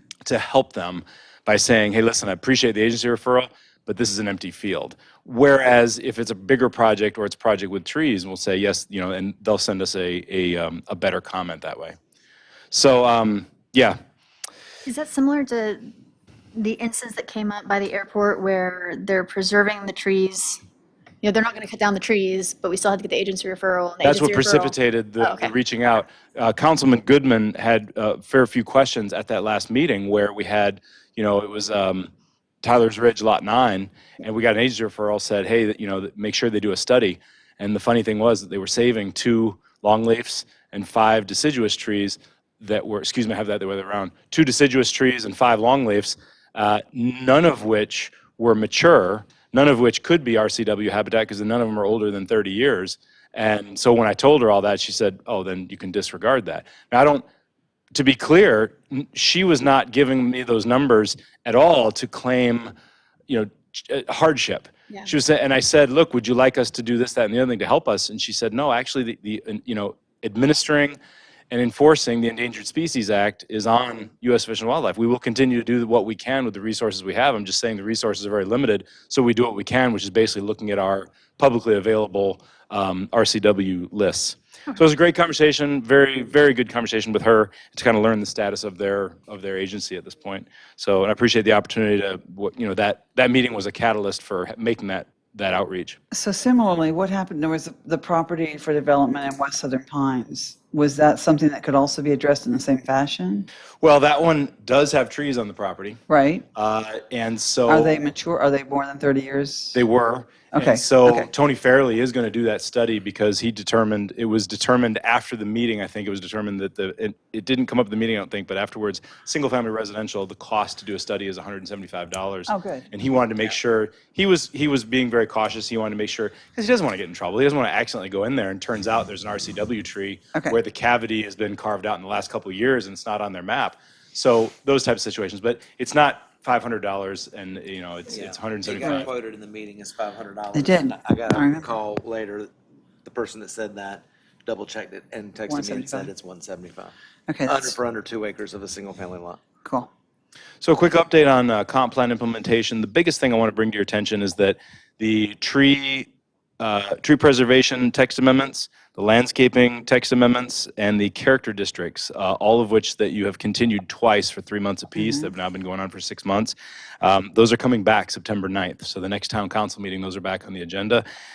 to help them by saying, hey, listen, I appreciate the agency referral, but this is an empty field. Whereas if it's a bigger project or it's a project with trees, we'll say, yes, you know, and they'll send us a, a, um, a better comment that way. So, um, yeah, Is that similar to the instance that came up by the airport where they're preserving the trees? You know, they're not going to cut down the trees, but we still had to get the agency referral. and the That's what agency referral- precipitated the, Oh, okay. the reaching out. Uh, Councilman Goodman had a fair few questions at that last meeting where we had, you know, it was um, Tyler's Ridge Lot 9, and we got an agency referral said, hey, that- you know, that- make sure they do a study. And the funny thing was that they were saving two longleafs and five deciduous trees that were, excuse me, I have that the other way around, two deciduous trees and five longleafs, uh, none of which were mature, none of which could be RCW habitat because none of them are older than 30 years. And so when I told her all that, she said, "Oh, then you can disregard that." Now I don't. To be clear, n- she was not giving me those numbers at all to claim, you know, ch- uh, hardship. Yeah. She was, sa- and I said, "Look, would you like us to do this, that, and the other thing to help us?" And she said, "No, actually, the, the uh, you know, administering and enforcing the Endangered Species Act is on U.S. Fish and Wildlife. We will continue to do what we can with the resources we have. I'm just saying the resources are very limited, so we do what we can, which is basically looking at our publicly available um, RCW lists. So it was a great conversation, very, very good conversation with her to kind of learn the status of their of their agency at this point. So, and I appreciate the opportunity to, what- you know, that that meeting was a catalyst for making that that outreach. So similarly, what happened, there was the property for development in West Southern Pines. Was that something that could also be addressed in the same fashion, Well, that one does have trees on the property, right? uh, and so Are they mature, are they more than 30 years? They were. And Okay, so okay. Tony Fairley is going to do that study because he determined it was determined after the meeting. I think it was determined that the it, it didn't come up at the meeting. I don't think, but afterwards, single family residential, the cost to do a study is one hundred and seventy five dollars. Oh, good. And he wanted to make sure he was he was being very cautious. He wanted to make sure because he doesn't want to get in trouble. He doesn't want to accidentally go in there. And turns out there's an RCW tree Okay. where the cavity has been carved out in the last couple of years and it's not on their map. So those types of situations, but it's not five hundred dollars and you know it's it's Yeah. one hundred and seventy It got five. quoted in the meeting as five hundred dollars. They did. I got I remember. a call later, the person that said that double checked it and texted me and said 175? it's one seventy-five. Okay, Under, that's for under two acres of a single family lot. cool. So a quick update on uh, comp plan implementation. The biggest thing I want to bring to your attention is that the tree, uh, tree preservation text amendments, the landscaping text amendments, and the character districts, uh, all of which that you have continued twice for three months apiece, that have now been going on for six months. Um, Those are coming back September 9th. So the next town council meeting, those are back on the agenda.